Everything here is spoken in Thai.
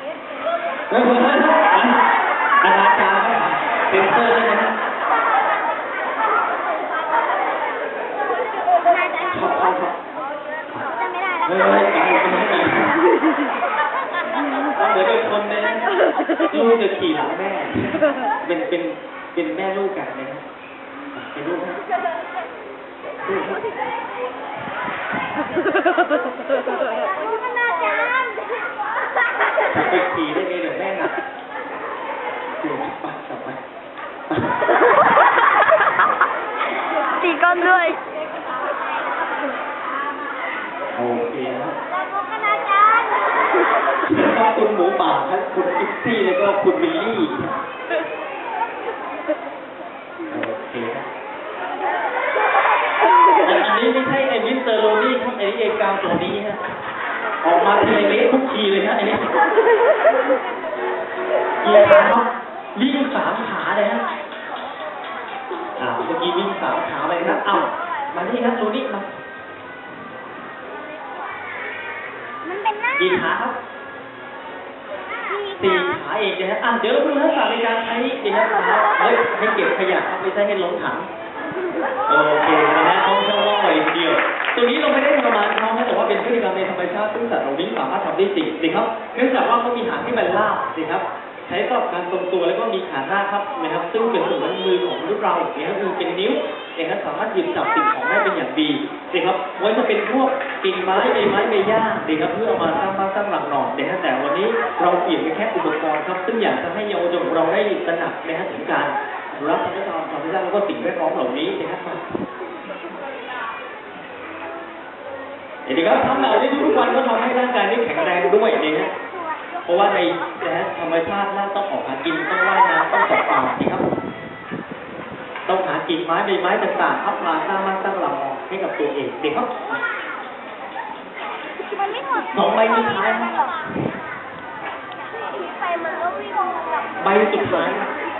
เฮ้ยเฮ้ยเฮ้ยอนาจารครับเซ็นเซอร์ใช่ไหมครับชอบชอบชอบ จำไม่ได้ เฮ้ย แล้ว เฮ้ยไปไปไปเหมือนเป็นคนเลยนะ ลูกจะขี่หลังแม่ เป็นเป็นเป็นแม่ลูกกันเลยนะเป็นลูกนะลูกนะรู้มันน่าจานถ้าไปขี่ได้ไงเดี๋ยวแม่หนักเดี๋ยวไปกลับไปตีก้อนด้วยโอเคนะ แล้วก็คุณหมูป่าครับคุณกิฟซี่แล้วก็คุณวิลลี่โอเคอันนี้ไม่ใช่ไอ้มิสเตอร์โรนี่ครับไอ้นี่ไอ้กาวตัวนี้ฮะออกมาทีไรเละทุกทีเลยฮะไอ้นี่กี่ขาครับวิ่งสามขาเลยฮะอ่าเมื่อกี้วิ่งสามขาไปนะเอ้ามาที่ฮะโรนี่มามันเป็นหน้ากี่ขาครับ สี่ขาเองนะฮะอะเดี๋ยวเราดูทักษะในการใช้ดีนะเท้าเฮ้ยให้เก็บขยะครับไม่ใช่ให้ลงถัง โอเคนะฮะต้องต้องว่องไวทีเดียว ตรงนี้เราไม่ได้ทรมานเขานะแต่ว่าเป็นพฤติกรรมในธรรมชาติซึ่งสัตว์เหล่านี้สามารถทำได้จริงนะครับ เนื่องจากว่าเขามีหางที่มันลาบนะครับ ใช้สำหรับการทรงตัวแล้วก็มีขาหน้าครับนะครับ ซึ่งเป็นส่วนมือของมนุษย์เราเนี่ยก็คือเป็นนิ้วนะครับสามารถหยิบจับสิ่งของได้เป็นอย่างดีนะครับไว้จะเป็นพวกกิ่งไม้ใบไม้ใบหญ้านะครับเพื่อเอามาสร้างบ้านสร้างหลังนอนนะครับแต่วันนี้เราเปลี่ยนไปแค่อุปกรณ์ครับ ซึ่งอยากจะให้เยาวชนของเราได้ตระหนักนะครับถึงการอนุรักษ์ธรรมชาติธรรมชาติแล้วก็สิ่งแวดล้อมเหล่านี้นะครับเห็นไหมครับทำเหล่านี้ทุกๆวันก็ทำให้ร่างกายได้แข็งแรงด้วยนะฮะ เพราะว่าในนะฮะธรรมชาติน่าต้องออกหากินต้องว่ายน้ำต้องตกปลานี่ครับ ต้องหากิ่งไม้ใบไม้ต่างๆครับมาสร้างบ้านสร้างหลังให้กับตัวเองเด็กครับมันไม่หมดสองใบสุดท้ายครับไปมันก็วิ่งแบบใบสุดท้ายครับ